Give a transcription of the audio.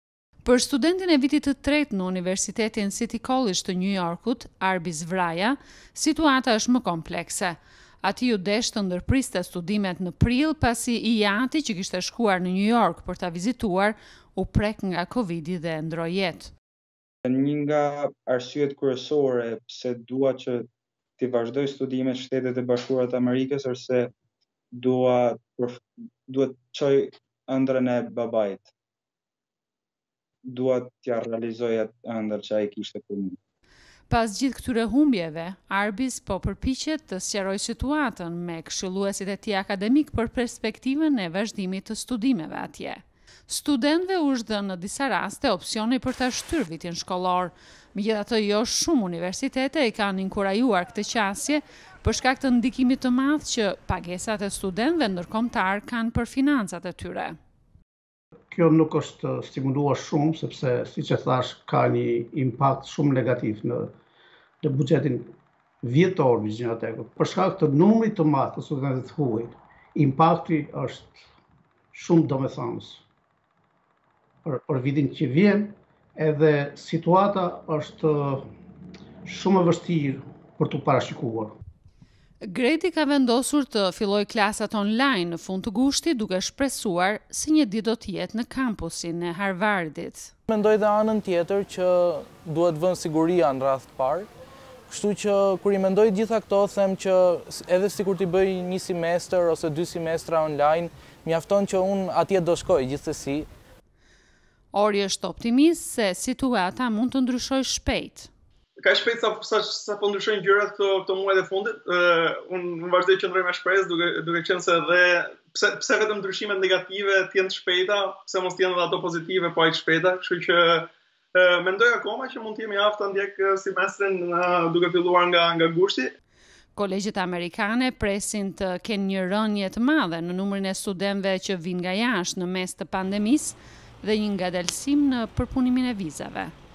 Për studentin e vitit të tretë në Universitetin City College të New Yorkut, Arbis Vraja, situata është më komplekse. Atij iu desh të ndërpriste studimet në prill pasi i ati që kishte shkuar në New York për ta vizituar u prek nga Covid-i dhe ndërroi jetë. Një nga arsyet kryesore pse dua që t'i vazhdoj studimet Shtetet e Bashkuara të Amerikës është se dua dua të çoj ëndrrën e babait. dua t'ia realizoj atë ëndërr që ai kishte për mua. Pas gjithë këtyre humbjeve, Arbis po përpiqet të sqarojë situatën me këshilluesit e tij akademikë për perspektivën e vazhdimit të studimeve atje. Studentëve u është dhënë në disa raste opsioni për ta shtyrë vitin shkollor, megjithatë jo shumë universitete e kanë inkurajuar këtë qasje për shkak të ndikimit të madh që pagesat e studentëve ndërkombëtarë kanë për financat e tyre. kjo nuk është stimuluar shumë, sepse, siç e thashë, ka një impakt shumë negativ në, në buxhetin vjetor megjithatë. Për shkak të numrit të madh të studentëve të huaj, impakti është shumë domethënës. Për, për vitin që vjen, Edhe situata është shumë e vështirë për t'u parashikuar. Greti ka vendosur të fillojë klasat online në fund të gushtit, duke shpresuar se një ditë do të jetë në kampusin e Harvardit. Mendoj dhe anën tjetër që duhet vënë siguria në radhë të parë. Kështu që kur i mendoj gjitha këto, them që edhe sikur t'i bëj një semestër ose dy semestra online, mjafton që unë atje do shkoj gjithsesi. Ori është optimist se situata mund të ndryshojë shpejt. Kaq shpejt sa sa sa po ndryshojnë gjërat këto këto muajt e fundit, ë uh, un un vazhdoj të qëndroj me shpresë duke duke qenë se edhe pse pse vetëm ndryshimet negative të jenë të shpejta, pse mos të jenë edhe ato pozitive po aq të shpejta, kështu që Mendoj akoma që mund të jem i aftë të ndjek semestrin duke filluar nga nga gushti. Kolegjet amerikane presin të kenë një rënie të madhe në numrin e studentëve që vijnë nga jashtë në mes të pandemisë dhe një ngadalësim në përpunimin e vizave.